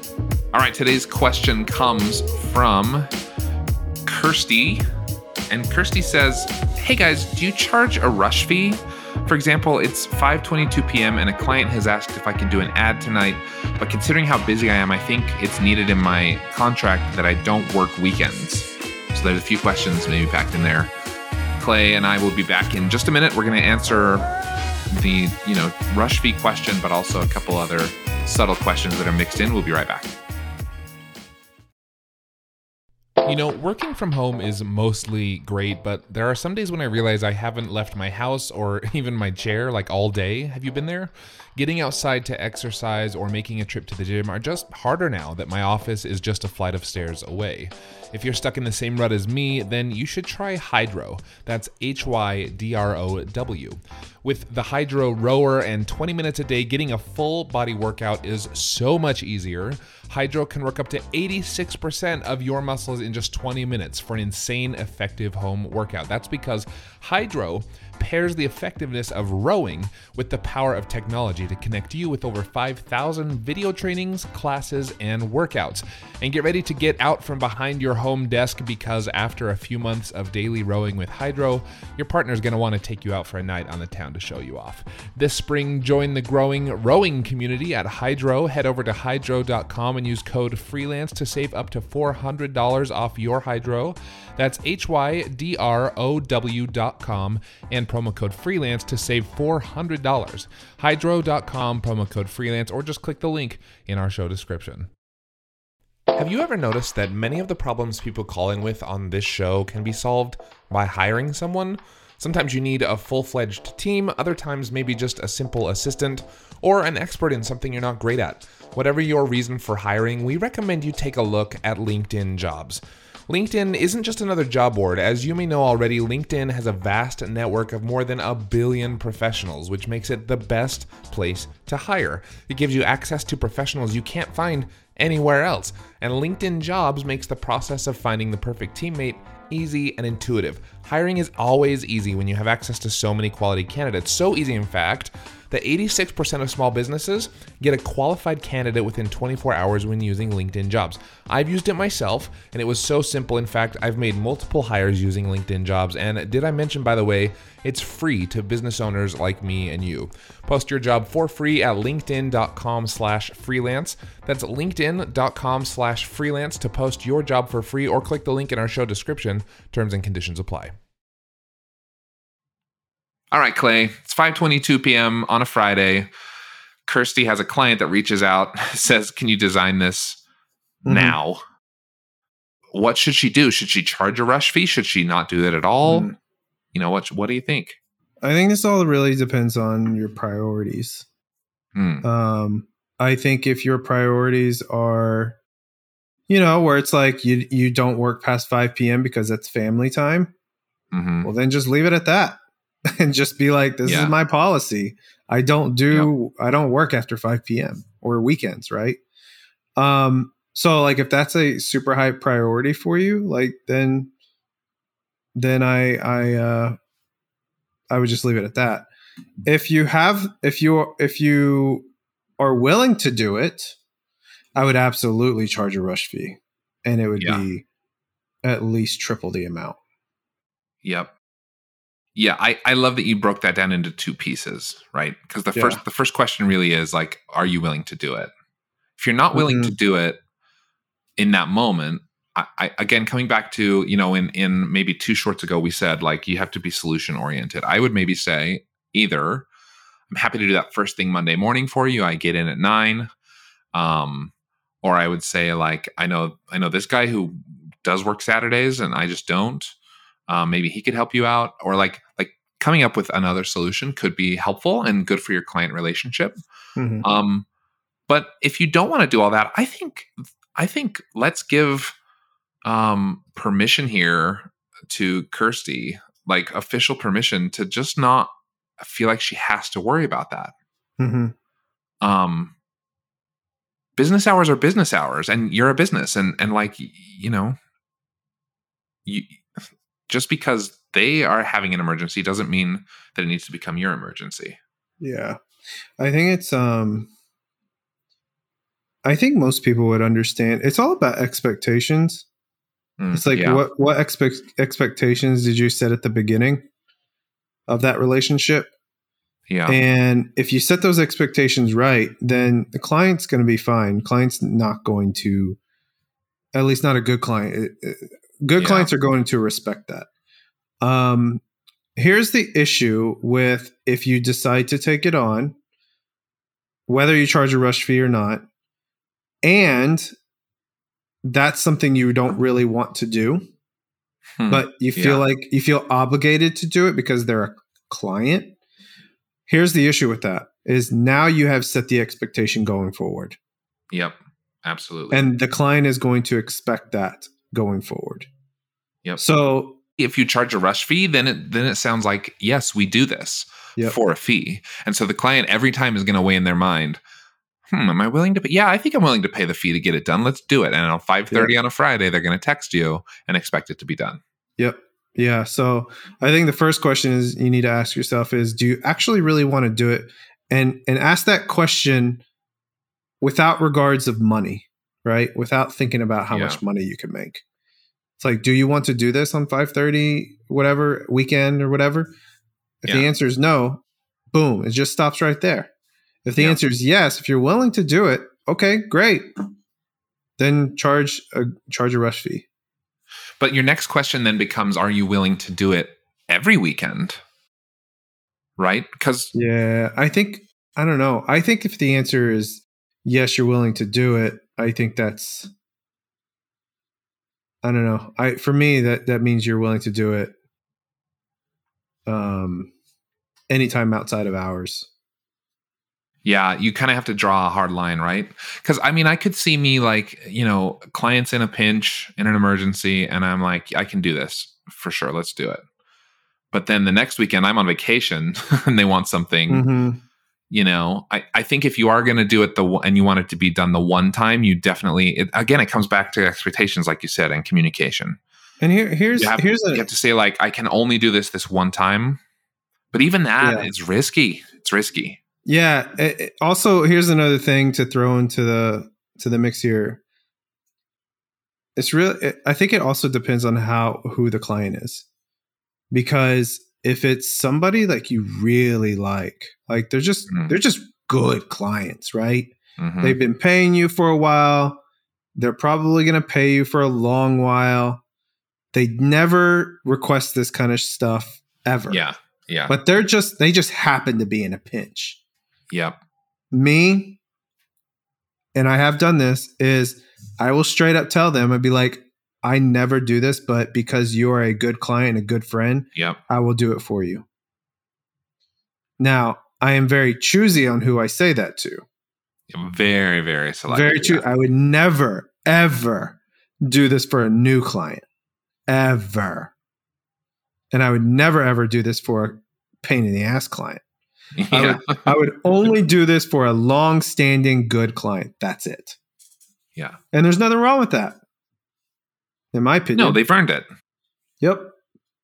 All right, today's question comes from Kirsty. And Kirsty says, Hey guys, do you charge a rush fee? For example, it's 5:22 p.m. and a client has asked if I can do an ad tonight, but considering how busy I am, I think it's needed in my contract that I don't work weekends. So there's a few questions maybe packed in there. Clay and I will be back in just a minute. We're going to answer the, you know, rush fee question, but also a couple other subtle questions that are mixed in. We'll be right back. You know, working from home is mostly great, but there are some days when I realize I haven't left my house or even my chair like all day. Have you been there? Getting outside to exercise or making a trip to the gym are just harder now that my office is just a flight of stairs away. If you're stuck in the same rut as me, then you should try Hydrow. That's H Y D R O W. With the Hydrow rower and 20 minutes a day, getting a full body workout is so much easier. Hydrow can work up to 86% of your muscles in just 20 minutes for an insane effective home workout. That's because Hydrow pairs the effectiveness of rowing with the power of technology to connect you with over 5,000 video trainings, classes, and workouts. And get ready to get out from behind your home desk because after a few months of daily rowing with Hydrow, your partner is going to want to take you out for a night on the town to show you off. This spring, join the growing rowing community at Hydrow. Head over to hydrow.com and use code FREELANCE to save up to $400 off your Hydrow. That's H Y D R O W.com and promo code freelance to save $400. Hydrow.com, promo code freelance, or just click the link in our show description. Have you ever noticed that many of the problems people call in with on this show can be solved by hiring someone? Sometimes you need a full fledged team, other times, maybe just a simple assistant or an expert in something you're not great at. Whatever your reason for hiring, we recommend you take a look at LinkedIn jobs. LinkedIn isn't just another job board. As you may know already, LinkedIn has a vast network of more than a billion professionals, which makes it the best place to hire. It gives you access to professionals you can't find anywhere else. And LinkedIn Jobs makes the process of finding the perfect teammate easy and intuitive. Hiring is always easy when you have access to so many quality candidates. So easy, in fact, that 86% of small businesses get a qualified candidate within 24 hours when using LinkedIn Jobs. I've used it myself, and it was so simple. In fact, I've made multiple hires using LinkedIn Jobs. And did I mention, by the way, it's free to business owners like me and you. Post your job for free at linkedin.com slash freelance. That's linkedin.com slash freelance to post your job for free or click the link in our show description. Terms and conditions apply. All right, Clay. It's 5:22 p.m. on a Friday. Kirsty has a client that reaches out, says, "Can you design this mm-hmm. now?" What should she do? Should she charge a rush fee? Should she not do that at all? Mm. You know what? What do you think? I think this all really depends on your priorities. Mm. Um, I think if your priorities are, you know, where it's like you you don't work past 5 p.m. because that's family time, mm-hmm. well, then just leave it at that. and just be like, this yeah. is my policy. I don't do, yep. I don't work after 5 p.m. or weekends, right? Um, so like if that's a super high priority for you, like then, then I, I, uh, I would just leave it at that. If you have, if you, if you are willing to do it, I would absolutely charge a rush fee and it would yeah. be at least triple the amount. Yep yeah i i love that you broke that down into two pieces right? Because the yeah. first the first question really is like are you willing to do it? If you're not willing mm-hmm. to do it in that moment I, I, again coming back to you know in in maybe two shorts ago we said like you have to be solution oriented. I would maybe say either i'm happy to do that first thing monday morning for you. I get in at nine um or i would say like i know i know this guy who does work saturdays and i just don't um, maybe he could help you out or like like coming up with another solution could be helpful and good for your client relationship mm-hmm. um, but if you don't want to do all that i think I think let's give um, permission here to Kirsty, like official permission to just not feel like she has to worry about that. Mm-hmm. Um, business hours are business hours, and you're a business, and and like you know, you just because they are having an emergency doesn't mean that it needs to become your emergency. Yeah. I think it's um I think most people would understand. It's all about expectations. Mm, it's like yeah. what what expect expectations did you set at the beginning of that relationship? Yeah. And if you set those expectations right, then the client's going to be fine. Client's not going to at least not a good client. Good yeah. clients are going to respect that. Um here's the issue with if you decide to take it on, whether you charge a rush fee or not, and that's something you don't really want to do, hmm. but you feel yeah. like you feel obligated to do it because they're a client. Here's the issue with that is now you have set the expectation going forward. Yep. Absolutely. And the client is going to expect that going forward. Yep. So if you charge a rush fee, then it then it sounds like yes, we do this yep. for a fee. And so the client every time is going to weigh in their mind, hmm, am I willing to pay? Yeah, I think I'm willing to pay the fee to get it done. Let's do it. And at 5:30 yep. on a Friday, they're going to text you and expect it to be done. Yep. Yeah. So I think the first question is you need to ask yourself is do you actually really want to do it? And and ask that question without regards of money, right? Without thinking about how yeah. much money you can make. It's like, do you want to do this on 5:30 whatever weekend or whatever? If yeah. the answer is no, boom, it just stops right there. If the yeah. answer is yes, if you're willing to do it, okay, great. Then charge a charge a rush fee. But your next question then becomes are you willing to do it every weekend? Right? Cuz Yeah, I think I don't know. I think if the answer is yes, you're willing to do it, I think that's I don't know. I for me that that means you're willing to do it um anytime outside of hours. Yeah, you kind of have to draw a hard line, right? Because I mean, I could see me like, you know, clients in a pinch, in an emergency, and I'm like, I can do this for sure. Let's do it. But then the next weekend, I'm on vacation and they want something. Mm-hmm. You know, I, I think if you are going to do it the and you want it to be done the one time, you definitely it, again it comes back to expectations, like you said, and communication. And here, here's you have, here's a, you have to say like I can only do this this one time, but even that yeah. is risky. It's risky. Yeah. It, also, here's another thing to throw into the to the mix here. It's really. I think it also depends on how who the client is, because if it's somebody like you really like, like they're just mm-hmm. they're just good clients, right? Mm-hmm. They've been paying you for a while. They're probably going to pay you for a long while. They never request this kind of stuff ever. Yeah. Yeah. But they're just they just happen to be in a pinch. Yep. Me, and I have done this, is I will straight up tell them and be like, I never do this, but because you are a good client, a good friend, yep. I will do it for you. Now, I am very choosy on who I say that to. Very, very selective. Very true. I would never, ever do this for a new client. Ever. And I would never, ever do this for a pain in the ass client. Yeah. I, would, I would only do this for a long standing good client. That's it. Yeah. And there's nothing wrong with that. In my opinion. No, they've earned it. Yep.